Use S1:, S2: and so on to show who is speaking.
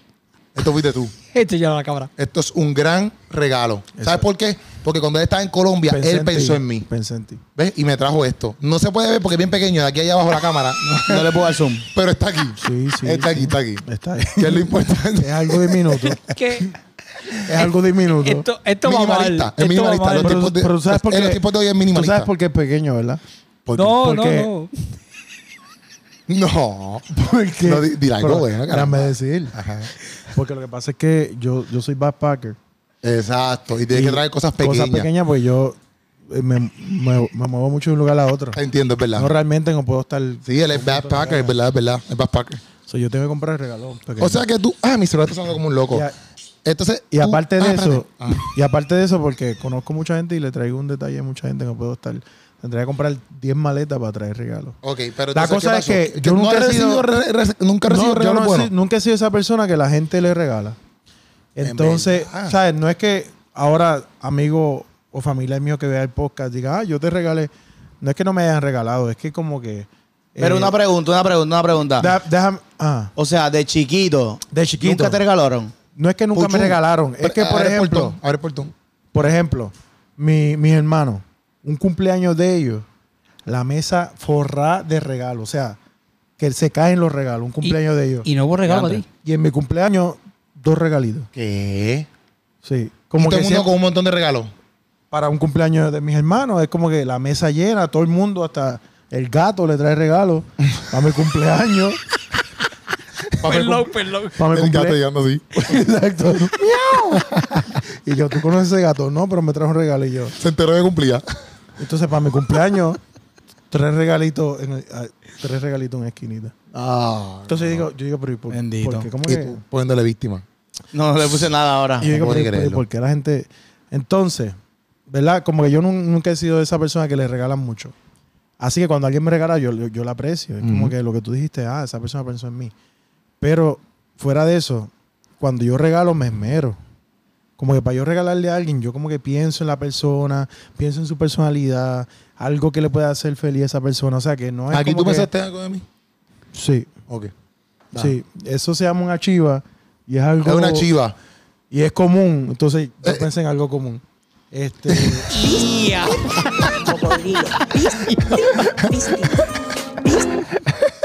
S1: Esto fuiste tú.
S2: Este ya la cámara.
S1: Esto es un gran regalo. ¿Sabes por qué? Porque cuando él estaba en Colombia, él
S3: ti,
S1: pensó en mí.
S3: Pensé en ti.
S1: ¿Ves? Y me trajo esto. No se puede ver porque es bien pequeño, de aquí allá abajo la cámara.
S4: no le puedo dar zoom.
S1: Pero está aquí.
S3: Sí, sí,
S1: Está
S3: sí.
S1: aquí, está aquí.
S3: Está ahí.
S1: Que es lo importante.
S3: es algo diminuto.
S2: Que
S3: Es algo diminuto.
S2: esto, esto va mal.
S1: Minimalista, es
S2: Esto va
S1: minimalista,
S2: mal.
S1: los
S3: pero,
S1: tipos de-
S3: pero tú ¿sabes por
S1: el
S3: qué?
S1: tipo de hoy es
S3: Tú
S1: minimalista.
S3: sabes por qué es pequeño, ¿verdad?
S1: Porque-
S2: No, no,
S3: porque-
S2: no.
S1: No.
S3: Porque...
S1: No, di- dile algo
S3: Pero,
S1: bueno, caramba.
S3: Déjame decir.
S1: Ajá.
S3: Porque lo que pasa es que yo, yo soy backpacker.
S1: Exacto. Y tienes
S3: Y
S1: que traer cosas pequeñas.
S3: Cosas pequeñas porque yo eh, me, me- me muevo mucho de un lugar a otro.
S1: Entiendo, es verdad.
S3: No realmente no puedo estar...
S1: sí, él es backpacker, es verdad, es verdad. Es backpacker.
S3: So, yo tengo que comprar regalos
S1: O sea que tú. Ah, mi celular está sonando como un loco.
S3: Y a-
S1: Entonces.
S3: y
S1: tú-
S3: aparte
S1: ah,
S3: de
S1: espérate.
S3: eso,
S1: Ah.
S3: y aparte de eso, porque conozco mucha gente y le traigo un detalle a mucha gente, no puedo estar Tendría que comprar 10 maletas para traer regalos.
S1: Ok, pero
S3: La
S1: entonces,
S3: cosa
S1: ¿qué
S3: es
S1: pasó?
S3: que yo nunca
S1: no
S3: he sido-
S1: re- re- nunca he
S3: No,
S1: recibido
S3: yo
S1: regalos
S3: no he
S1: buenos.
S3: sido- nunca he sido esa persona que la gente le regala. Entonces,
S1: verdad.
S3: ¿sabes? No es que ahora amigo o familia mío que vea el podcast diga, ah, yo te regalé. No es que no me hayan regalado, es que como que.
S4: Pero
S3: eh,
S4: una pregunta, una pregunta, una pregunta.
S3: da- déjame. ah,
S4: o sea, de chiquito.
S3: De chiquito.
S4: Nunca te regalaron.
S3: no es que nunca
S1: Puchú.
S3: me regalaron, es
S1: Pero,
S3: que, por
S1: abre el
S3: ejemplo,
S1: portón, Abre el portón.
S3: por ejemplo, mi- mis hermanos, un cumpleaños de ellos, la mesa forrada de regalos, o sea, que se caen los regalos, un cumpleaños de ellos.
S2: Y no hubo regalo para ti.
S3: Y en mi cumpleaños, dos regalitos.
S1: ¿Qué?
S3: Sí.
S1: Como
S3: Como
S1: todo
S3: que
S1: el mundo
S3: siempre-
S1: con un montón de regalos.
S3: para un cumpleaños de mis hermanos, es como que la mesa llena, todo el mundo, hasta el gato le trae regalos para mi cumpleaños.
S1: Para ver cómo-
S3: Para mi
S1: el gato
S3: cumpleaños.
S1: llegando así.
S3: Exacto. ¡Miau! y yo, ¿tú conoces ese gato? No, pero me trajo un regalo y yo.
S1: Se enteró de cumplía.
S3: Entonces, para mi cumpleaños, tres regalitos en, ah, tres regalitos en esquinita.
S1: Ah.
S3: Entonces digo, yo digo, pero ¿y por,
S4: Bendito.
S3: por qué? ¿Cómo
S1: Y
S3: que?
S1: tú poniéndole víctima.
S4: No, no le puse nada ahora.
S3: Y yo digo,
S1: puedo ni
S3: pero, pero,
S1: Ah, creerlo.
S3: ¿por qué la gente? Entonces, ¿verdad? Como que yo nun- nunca he sido esa persona que le regalan mucho. Así que cuando alguien me regala, yo, yo, yo la aprecio. Es como que lo que tú dijiste, ah, esa persona pensó en mí. Pero fuera de eso, cuando yo regalo, me esmero. Como que para yo regalarle a alguien, yo como que pienso en la persona, pienso en su personalidad, algo que le pueda hacer feliz a esa persona. O sea que no es.
S1: Aquí tú
S3: como que-
S1: pensaste algo de mí.
S3: Sí,
S1: Ok.
S3: sí. Eso se llama una chiva y es algo.
S1: Es una chiva.
S3: Y es común. Entonces, yo pensé en algo común. Este,
S5: Cocodrilo. Pisti.